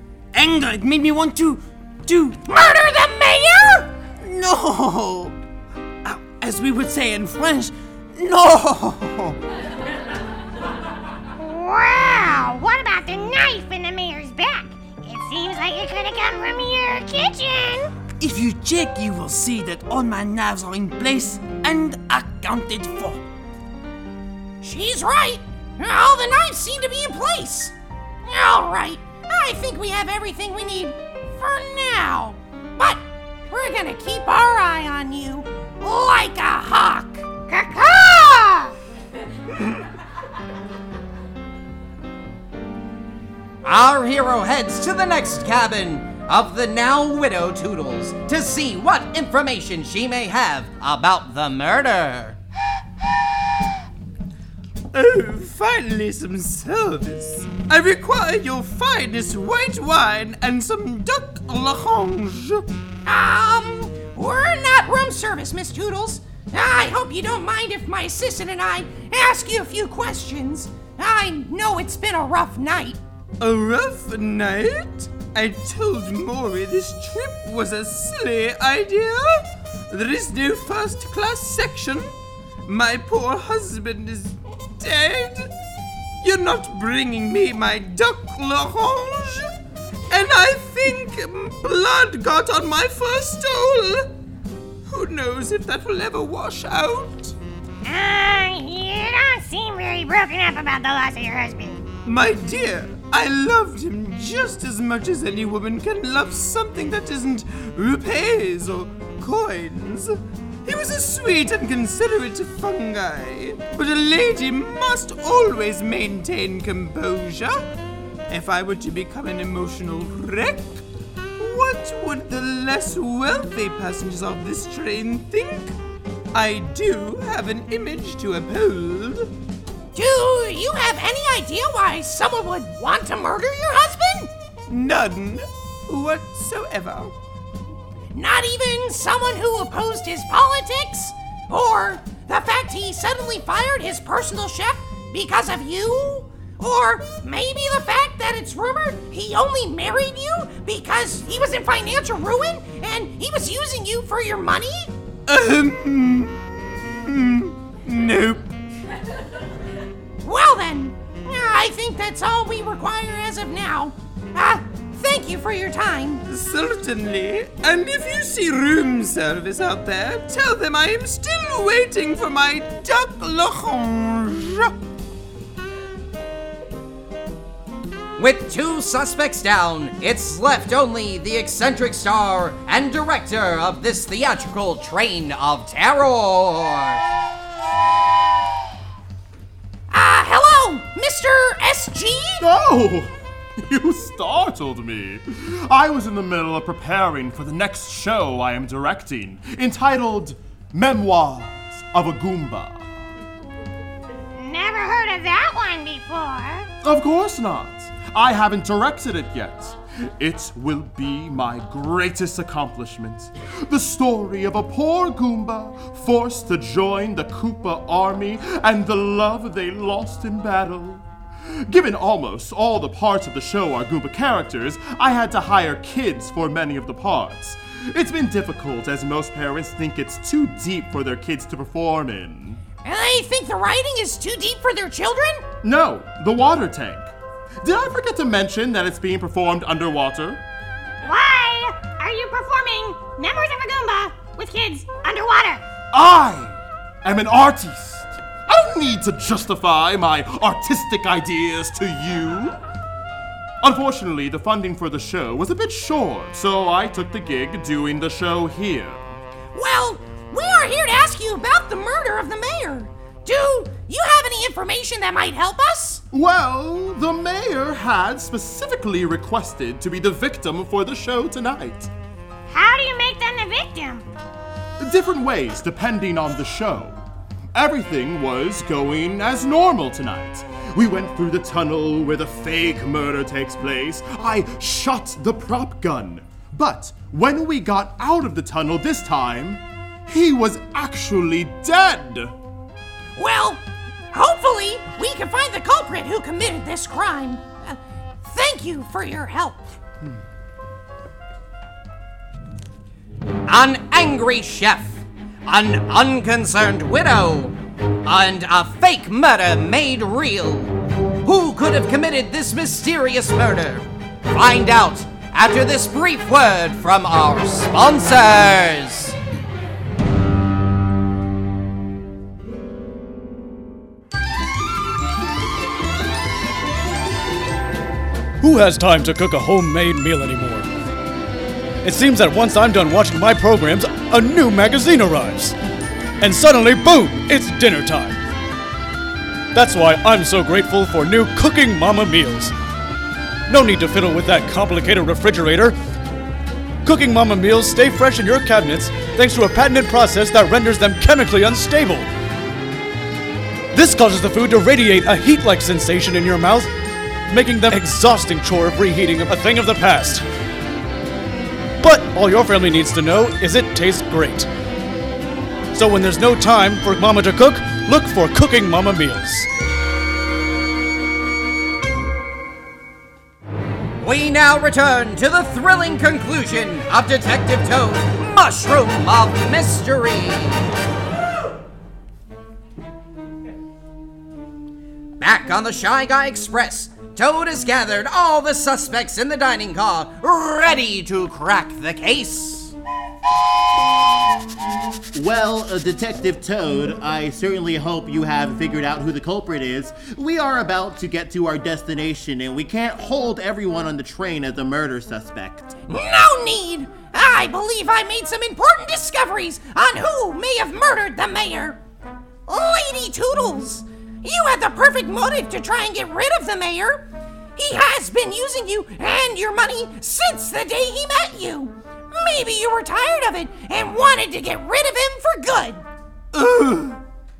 Anger, it made me want to. to. Murder the mayor? No! Uh, As we would say in French, no! Wow, what about the knife in the mayor's back? It seems like it could have come from your kitchen. If you check, you will see that all my knives are in place and accounted for. She's right. All the knives seem to be in place. All right, I think we have everything we need for now. But we're gonna keep our eye on you like a hawk. Caw! Our hero heads to the next cabin of the now widow Toodles to see what information she may have about the murder. Oh, finally some service. I require your finest white wine and some duck l'orange. Um, we're not room service, Miss Toodles. I hope you don't mind if my assistant and I ask you a few questions. I know it's been a rough night. A rough night? I told Maury this trip was a silly idea. There is no first class section. My poor husband is dead. You're not bringing me my duck l'orange. And I think blood got on my first stole. Who knows if that will ever wash out? Uh, you don't seem very broken up about the loss of your husband. My dear, I loved him just as much as any woman can love something that isn't rupees or coins. He was a sweet and considerate fungi, but a lady must always maintain composure. If I were to become an emotional wreck, what would the less wealthy passengers of this train think? I do have an image to uphold. Do you have any idea why someone would want to murder your husband? None whatsoever. Not even someone who opposed his politics? Or the fact he suddenly fired his personal chef because of you? Or maybe the fact that it's rumored he only married you because he was in financial ruin and he was using you for your money? Um, you for your time. Certainly. And if you see room service out there, tell them I am still waiting for my duck l'orange. With two suspects down, it's left only the eccentric star and director of this theatrical train of terror. Ah, hello, Mr. SG? Oh! You startled me. I was in the middle of preparing for the next show I am directing, entitled Memoirs of a Goomba. Never heard of that one before. Of course not. I haven't directed it yet. It will be my greatest accomplishment. The story of a poor Goomba forced to join the Koopa army and the love they lost in battle. Given almost all the parts of the show are Goomba characters, I had to hire kids for many of the parts. It's been difficult as most parents think it's too deep for their kids to perform in. They think the writing is too deep for their children? No, the water tank. Did I forget to mention that it's being performed underwater? Why are you performing Memories of a Goomba with kids underwater? I am an artist. I don't need to justify my artistic ideas to you. Unfortunately, the funding for the show was a bit short, so I took the gig doing the show here. Well, we are here to ask you about the murder of the mayor. Do you have any information that might help us? Well, the mayor had specifically requested to be the victim for the show tonight. How do you make them the victim? Different ways depending on the show. Everything was going as normal tonight. We went through the tunnel where the fake murder takes place. I shot the prop gun. But when we got out of the tunnel this time, he was actually dead. Well, hopefully we can find the culprit who committed this crime. Uh, thank you for your help. An angry chef, an unconcerned widow, and a fake murder made real. Who could have committed this mysterious murder? Find out after this brief word from our sponsors. Who has time to cook a homemade meal anymore? It seems that once I'm done watching my programs, a new magazine arrives. And suddenly, boom, it's dinner time. That's why I'm so grateful for new Cooking Mama meals. No need to fiddle with that complicated refrigerator. Cooking Mama meals stay fresh in your cabinets thanks to a patented process that renders them chemically unstable. This causes the food to radiate a heat like sensation in your mouth, making the exhausting chore of reheating a thing of the past. All your family needs to know is it tastes great. So when there's no time for Mama to cook, look for Cooking Mama Meals. We now return to the thrilling conclusion of Detective Toad Mushroom of Mystery. Back on the Shy Guy Express, Toad has gathered all the suspects in the dining car, ready to crack the case. Well, uh, Detective Toad, I certainly hope you have figured out who the culprit is. We are about to get to our destination, and we can't hold everyone on the train as a murder suspect. No need! I believe I made some important discoveries on who may have murdered the mayor. Lady Toodles, you had the perfect motive to try and get rid of the mayor. He has been using you and your money since the day he met you. Maybe you were tired of it and wanted to get rid of him for good. Ugh,